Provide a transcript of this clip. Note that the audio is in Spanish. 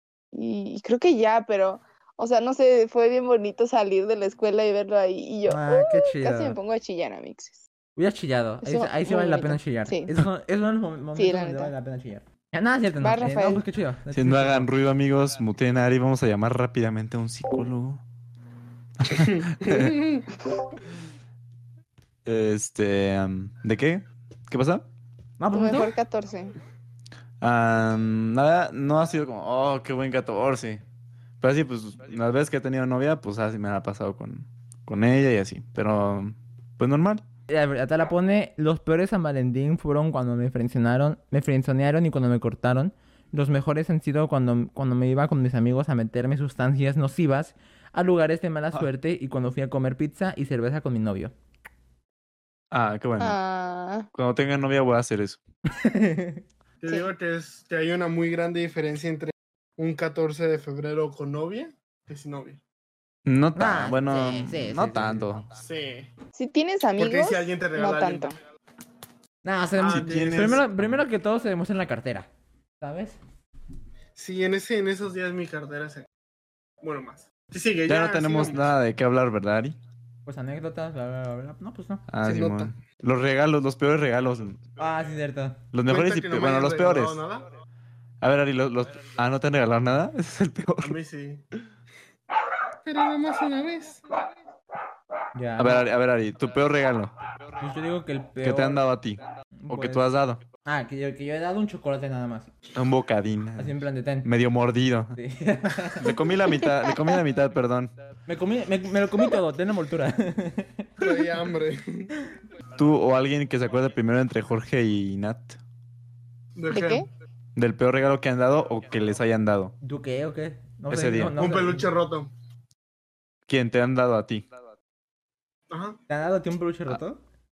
Y creo que ya, pero... O sea, no sé, fue bien bonito salir de la escuela y verlo ahí. Y yo Ah, qué uh, chido. casi me pongo a chillar, amixes. Hubiera chillado. Ahí, Eso, ahí sí muy vale la bonito. pena chillar. Sí. Esos son, esos son los mom- momentos la donde neta. vale la pena chillar. Ya, nada, cierto, no. Va, Eh, no, Rafael. pues qué chido. Si no hagan ruido, amigos, muteen a Ari. Vamos a llamar rápidamente a un psicólogo. Este. am, ¿De qué? ¿Qué pasa? No, Tu pues, mejor 14. Am, nada, no ha sido como, oh, qué buen 14. Pero así, pues, las veces que he tenido novia, pues así me la ha pasado con, con ella y así. Pero, pues normal. La verdad te la pone. Los peores San Valentín fueron cuando me frencionaron, me frenzonearon y cuando me cortaron. Los mejores han sido cuando, cuando me iba con mis amigos a meterme sustancias nocivas a lugares de mala Ah. suerte y cuando fui a comer pizza y cerveza con mi novio. Ah, qué bueno. Ah, Cuando tenga novia voy a hacer eso. Te Sí. digo que, es, que hay una muy grande diferencia entre un 14 de febrero con novia que sin novia. No tan, Ah, bueno, sí, sí, no sí, sí. tanto. Sí, si tienes porque amigos, si alguien te regala no algo, tanto. Nada, o sea, Ah, sí, sí, tienes- primero, primero que todo se demuestra en la cartera. ¿Sabes? Sí, en, ese, en esos días mi cartera se... Bueno, más. Sí, sigue, Ya, no tenemos sigamos. nada de qué hablar, ¿verdad, Ari? Pues anécdotas, bla, bla, bla, bla. No, pues no. Ah, Se Simón. nota. Los regalos, los peores regalos. Ah, sí, cierto. Los Cuenta mejores y que pe- no me bueno, hayan los regalado peores. nada. A ver, Ari, los, los- Ah, ¿no te han regalado nada? Ese es el A peor. mí sí. Pero nada más una vez. Ya. A ver, Ari, a ver, Ari, tu peor regalo Pues yo digo que el peor. que te han dado a ti o que pues- tú has dado. Ah, que yo, que yo he dado un chocolate nada más. Un bocadín. Así en plan de ten. Medio mordido. Sí. Le comí la mitad, le comí la mitad, perdón. me, comí, me, me lo comí todo, ten la envoltura. Traía hambre. Tú o alguien que se acuerde primero entre Jorge y Nat. ¿De qué? Del peor regalo que han dado o que les hayan dado. ¿Tú qué o qué? No Ese día. un peluche roto. ¿Quién te han dado a ti? Ajá. ¿Te han dado a ti un peluche roto?